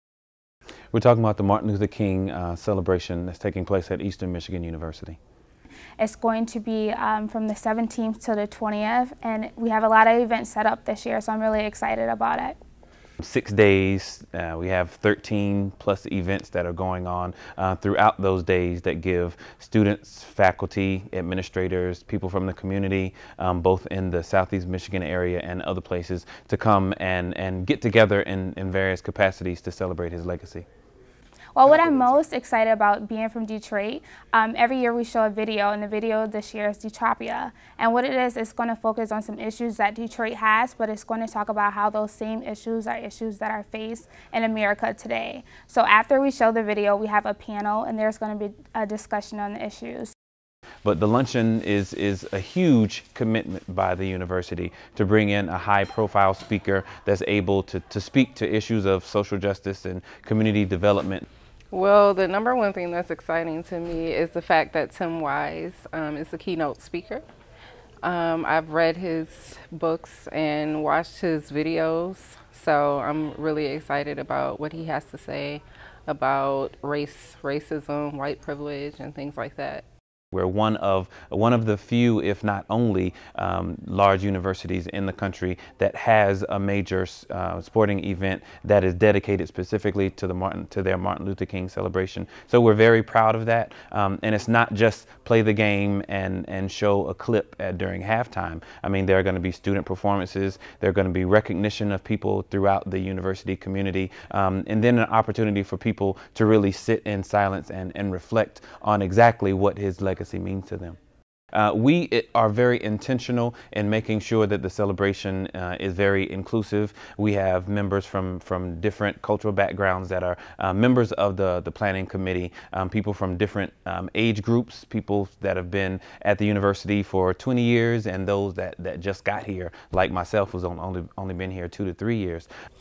We're talking about the Martin Luther King uh, celebration that's taking place at Eastern Michigan University. It's going to be um, from the 17th to the 20th, and we have a lot of events set up this year, so I'm really excited about it. Six days, uh, we have 13 plus events that are going on uh, throughout those days that give students, faculty, administrators, people from the community, um, both in the Southeast Michigan area and other places, to come and, and get together in, in various capacities to celebrate his legacy. Well, what I'm most excited about being from Detroit, um, every year we show a video, and the video this year is Detroitopia. And what it is, it's going to focus on some issues that Detroit has, but it's going to talk about how those same issues are issues that are faced in America today. So after we show the video, we have a panel, and there's going to be a discussion on the issues. But the luncheon is, is a huge commitment by the university to bring in a high profile speaker that's able to, to speak to issues of social justice and community development. Well, the number one thing that's exciting to me is the fact that Tim Wise um, is the keynote speaker. Um, I've read his books and watched his videos, so I'm really excited about what he has to say about race, racism, white privilege, and things like that. We're one of one of the few, if not only, um, large universities in the country that has a major uh, sporting event that is dedicated specifically to the Martin to their Martin Luther King celebration. So we're very proud of that, um, and it's not just play the game and and show a clip at, during halftime. I mean, there are going to be student performances. There are going to be recognition of people throughout the university community, um, and then an opportunity for people to really sit in silence and and reflect on exactly what his legacy legacy means to them. Uh, we are very intentional in making sure that the celebration uh, is very inclusive. We have members from, from different cultural backgrounds that are uh, members of the, the planning committee, um, people from different um, age groups, people that have been at the university for 20 years, and those that, that just got here, like myself, who's only, only been here two to three years.